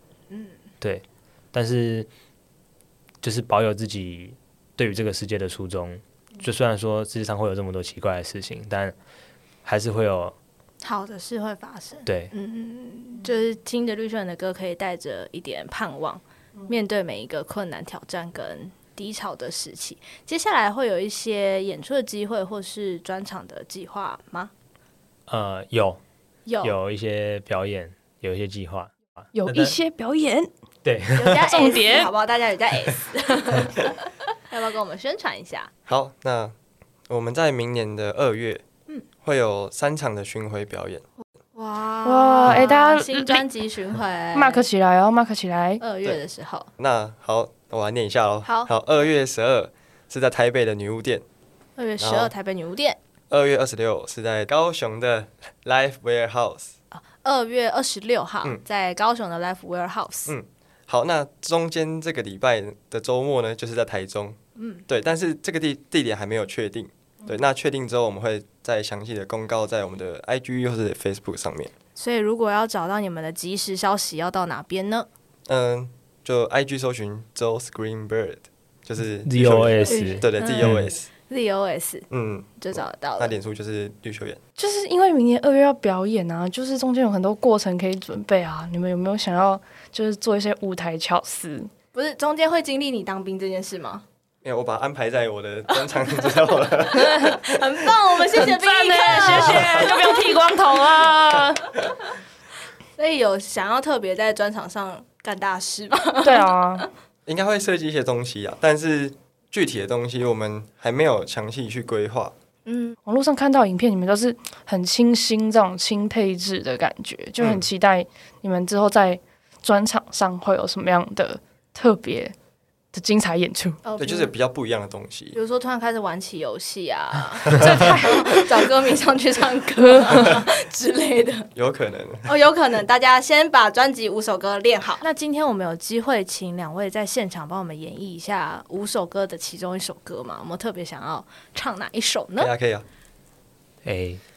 嗯，对。但是就是保有自己对于这个世界的初衷，就虽然说世界上会有这么多奇怪的事情，但还是会有好的事会发生。对，就是听着绿秀的歌，可以带着一点盼望，面对每一个困难、挑战跟低潮的时期。接下来会有一些演出的机会，或是专场的计划吗？呃，有有有一些表演，有一些计划，有一些表演，对，有 加 S, 重点 好不好？大家有加 S，要不要跟我们宣传一下？好，那我们在明年的二月，嗯会有三场的巡回表演，哇哇哎大家新专辑巡回，mark 起来哦，mark 起来。二月的时候，那好，我来念一下喽。好二月十二是在台北的女巫店，二月十然二后台北女巫店，二月二十六是在高雄的 Live Warehouse。二月二十六号、嗯在高雄的 Life Warehouse。嗯好，那中间这个礼拜的周末呢，就是在台中。嗯，对，但是这个地地点还没有确定。对，那确定之后，我们会再详细的公告在我们的 IG 或是 Facebook 上面。所以如果要找到你们的即时消息，要到哪边呢？嗯，就 IG 搜寻 Joe Screen Bird，就是 z o s 对对，ZOS。 ZOS 嗯，就找得到那了。脸书就是绿球员。就是因为明年二月要表演啊，就是中间有很多过程可以准备啊。你们有没有想要就是做一些舞台巧思？不是中间会经历你当兵这件事吗？因为我把它安排在我的专场之后了。很棒，我们谢谢很兵役赞呢，欸课。谢谢，就不用剃光头啊。所以有想要特别在专场上干大事吗？ 对啊，应该会设计一些东西啊，但是具体的东西我们还没有详细去规划。嗯，网络上看到影片，你们都是很清新这种轻配置的感觉，就很嗯期待你们之后在专场上会有什么样的特别的精彩演出。哦对，就是比较不一样的东西比。如说突然开始玩起游戏 啊，这太找歌迷上去唱歌、啊之类的。有可能 哦，有可能大家先把专辑五首歌练好。那今天我们有机会请两位在现场帮我们演绎一下五首歌的其中一首歌嘛？我们特别想要唱哪一首呢大？家可以啊。哎、